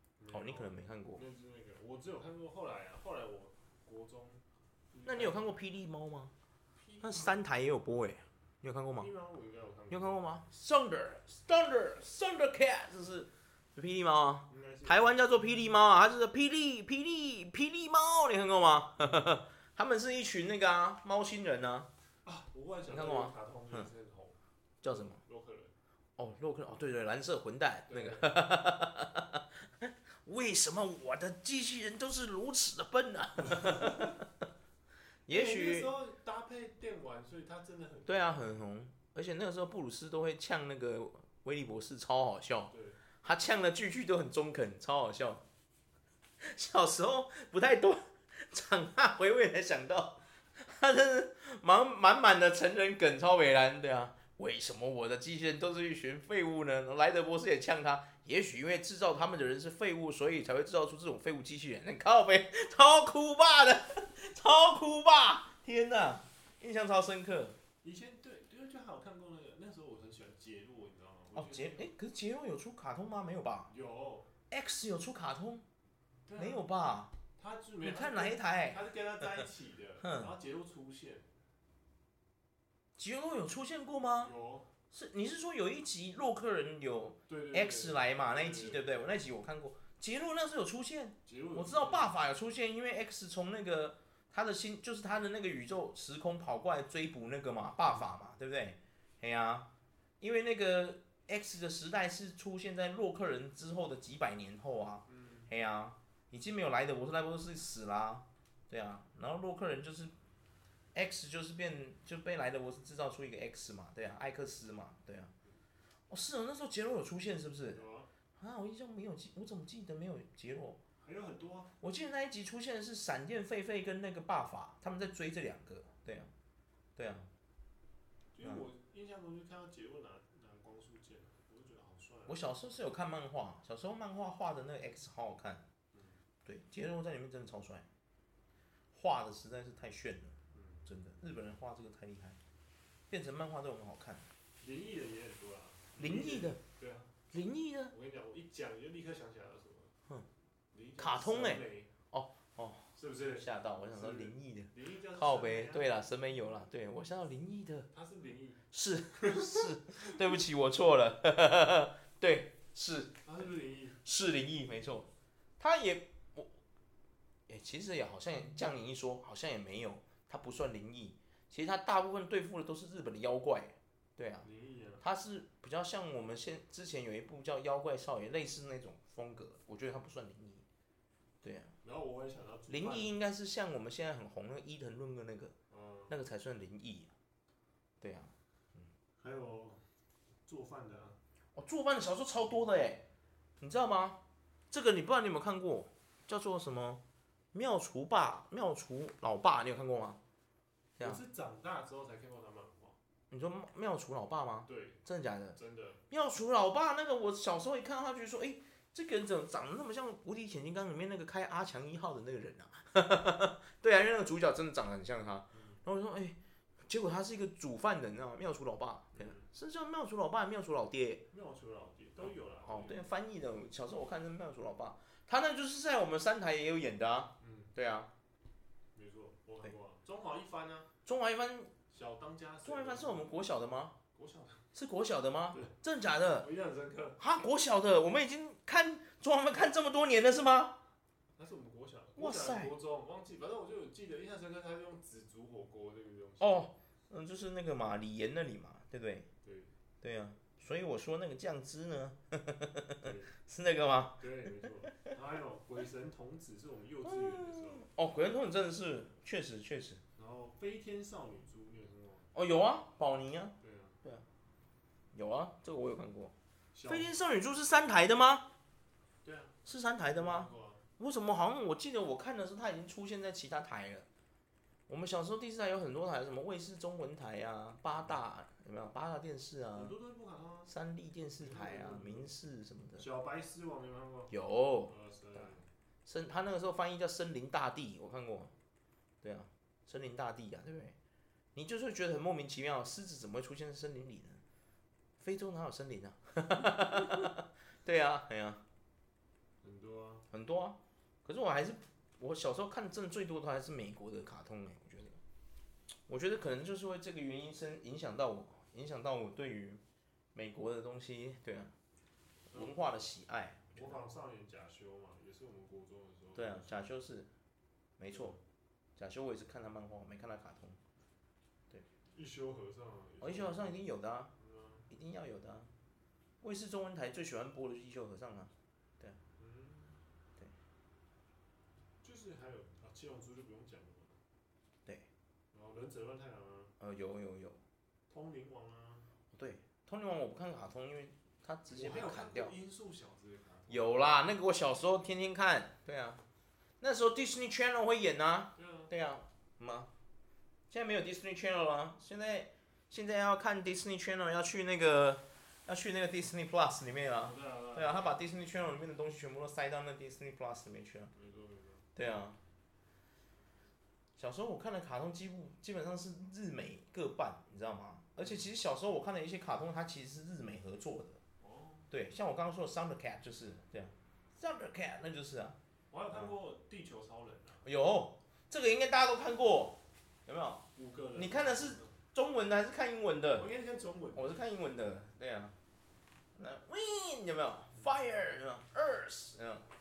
哦，你可能没看过。那是那个，我只有看过后来啊，后来我国中。那你有看过《霹雳猫》吗？那三台也有播诶、你有看过吗？地方我应该有看过。你有看过吗？Thunder Thunder Thundercat，这是霹雳猫啊。应该是台湾叫做霹雳猫啊，它就是霹雳霹雳霹雳猫，你看过吗？ 他们是一群那个啊猫星人啊，啊，我忽然想你看到过有吗个卡通也是很红，叫什么？洛克人。哦，洛克哦，对对，蓝色混蛋那个。个。为什么我的机器人都是如此的笨呢、啊？ 也因为那许时候搭配电玩，所以它真的很对啊，很红，而且那个时候布鲁斯都会呛那个威利博士，超好笑。对。他呛的句句都很中肯，超好笑。小时候不太多，长大回味才想到，他真是满满满的成人梗，超北蓝，对啊。为什么我的机器人都是一群废物呢？莱德博士也呛他，也许因为制造他们的人是废物，所以才会制造出这种废物机器人。那靠北，超酷霸的，超酷霸！天哪，印象超深刻。以前对对，就还有看过那个，那时候我很喜欢杰洛，你知道吗？我哦觉，得杰，哎、可是杰洛有出卡通吗？没有吧有， ？X 有出卡通？对啊没有，吧？他是没你有。看哪一台？他是跟他在一起的， 哼然后杰洛出现，杰洛有出现过吗？有，是你是说有一集洛克人有对对对 X 来嘛那一集对对不对？我那集我看过，杰洛那时候有出现，杰洛有我知道出现爸法有出现，因为 X 从那个他的星就是他的那个宇宙时空跑过来追捕那个嘛爸法嘛，对不对？哎呀、因为那个 X 的时代是出现在洛克人之后的几百年后啊，嗯，哎呀、已经没有莱德博士，莱德博士死啦、对啊，然后洛克人就是 X 就是变就被莱德博士制造出一个 X 嘛，对啊，艾克斯嘛，对啊，哦是哦，那时候杰洛有出现是不是？有啊，啊，我印象没有记，我怎么记得没有杰洛？还有很多啊，我记得那一集出现的是闪电狒狒跟那个爸法，他们在追这两个，对啊，对啊，因为我印象中就看到杰洛拿拿光束剑，我就觉得好帅啊。我小时候是有看漫画，小时候漫画画的那个 X 好好看，对，杰洛在里面真的超帅，画的实在是太炫了，嗯真的，日本人画这个太厉害，变成漫画都很好看，灵异人也很多啊，灵异的，对啊，灵异的，我跟你讲，我一讲你就立刻想起来了什么哼，灵异叫卡通欸神眉哦哦，是不是？吓到我想说灵异的，灵异叫靠呗呗，，对啦，审美有啦，对我想到灵异的，它是灵异，是 是，对不起，我错了， 对，是它是不是灵异？是灵异，没错。他也我，哎、其实也好像这样你一说，好像也没有，他不算灵异。其实他大部分对付的都是日本的妖怪，对啊，灵异啊，他是比较像我们现之前有一部叫《妖怪少爷》，类似那种风格，我觉得他不算灵异。对啊，然后我会想到煮饭灵异，应该是像我们现在很红的伊藤润的那个，嗯，那个才算灵异、啊对啊，还有做饭的啊，哦我、做饭的小说超多的哎，你知道吗？这个你不知道你有没有看过？叫做什么妙厨爸、妙厨老爸，你有看过吗？这我样是长大之后才看过他漫画，你说妙厨老爸吗？对，真的假的？真的，妙厨老爸那个，我小时候一看到他，觉得说，哎、这个人怎么长得那么像《无敌铁金刚》里面那个开阿强一号的那个人啊？对啊，因为 那个主角真的长得很像他。嗯，然后我就说，哎、结果他是一个煮饭人，你知道吗？妙厨老爸，对啊是叫妙厨老爸，妙厨老爹。妙厨老爹都有啦。哦，对，翻译的，小时候我看是妙厨老爸，他那就是在我们三台也有演的啊。嗯，对啊，没错，我看过啊，中华一番啊，中华一番，小当家，中华一番是我们国小的吗？国小的，是国小的吗对？真的假的？我印象很深刻，哈，国小的，我们已经看中华一番看这么多年了是吗？那是我们国小，哇国塞小还是国中忘记，反正我就有记得印象深刻，他是用紫竹火锅这个东西，，哦，嗯，就是那个嘛，李岩那里嘛，对不对？对对啊，所以我说那个酱汁呢，对是那个吗？对，没错，然后还有鬼神童子是我们幼稚园的时候，哦，鬼神童子真的是，确实确实。然后飞天少女猪你有听过吗？哦，有啊，宝妮啊，对啊，有啊，这个我有看过。小飞天少女猪是三台的吗？对啊，是三台的吗？看过啊？为什么好像我记得我看的时候，它已经出现在其他台了。我们小时候第四台有很多台，什么卫视中文台啊、八大有没有八大电视很啊、多都不看啊，三立电视台啊嗯、民视什么的。小白狮王你有没有看过？有哇塞，森，他那个时候翻译叫《森林大地》，我看过。对啊，《森林大地》啊，对不对？你就是觉得很莫名其妙，狮子怎么会出现在森林里呢？非洲哪有森林啊？ 对啊，哎呀、很多啊，很多啊。可是我还是我小时候看真的最多的还是美国的卡通哎、我觉得，我觉得可能就是会这个原因生影响到我，影响到我对于美国的东西，对啊，文化的喜爱，模仿少年假修嘛，也是我们国中的时候。对啊，假修是，没错，假修我也是看他漫画，我没看他卡通，一休和尚啊。哦，一休和尚一定有的啊，一定要有的啊，卫视中文台最喜欢播的就是一休和尚啊，就是还有啊，七龙珠就不用讲了嘛。对。然后忍者乱太郎啊，呃，有有有，通灵王啊，对，通灵王我不看卡通，因为他直接我被还有砍看掉过。音速小子的卡通。有啦，那个我小时候天天看。对啊，那时候 Disney Channel 会演啊。对啊，对啊，吗？现在没有 Disney Channel 了、现在现在要看 Disney Channel 要去那个要去那个 Disney Plus 里面啊。对啊，对啊，对啊，他把 Disney Channel 里面的东西全部都塞到那 Disney Plus 里面去了。没错没错。对啊，小时候我看的卡通几乎基本上是日美各半，你知道吗？而且其实小时候我看的一些卡通，它其实是日美合作的。哦，对，像我刚刚说的 Thundercat 就是这样，Thundercat 那就是啊，我还有看过地球超人啊，有这个应该大家都看过，有没有？五个人。你看的是？中文的还是看英文的？我应该看中文。我是看英文的，对啊。那 Wind 有没有？Fire 有没有？Earth 有没有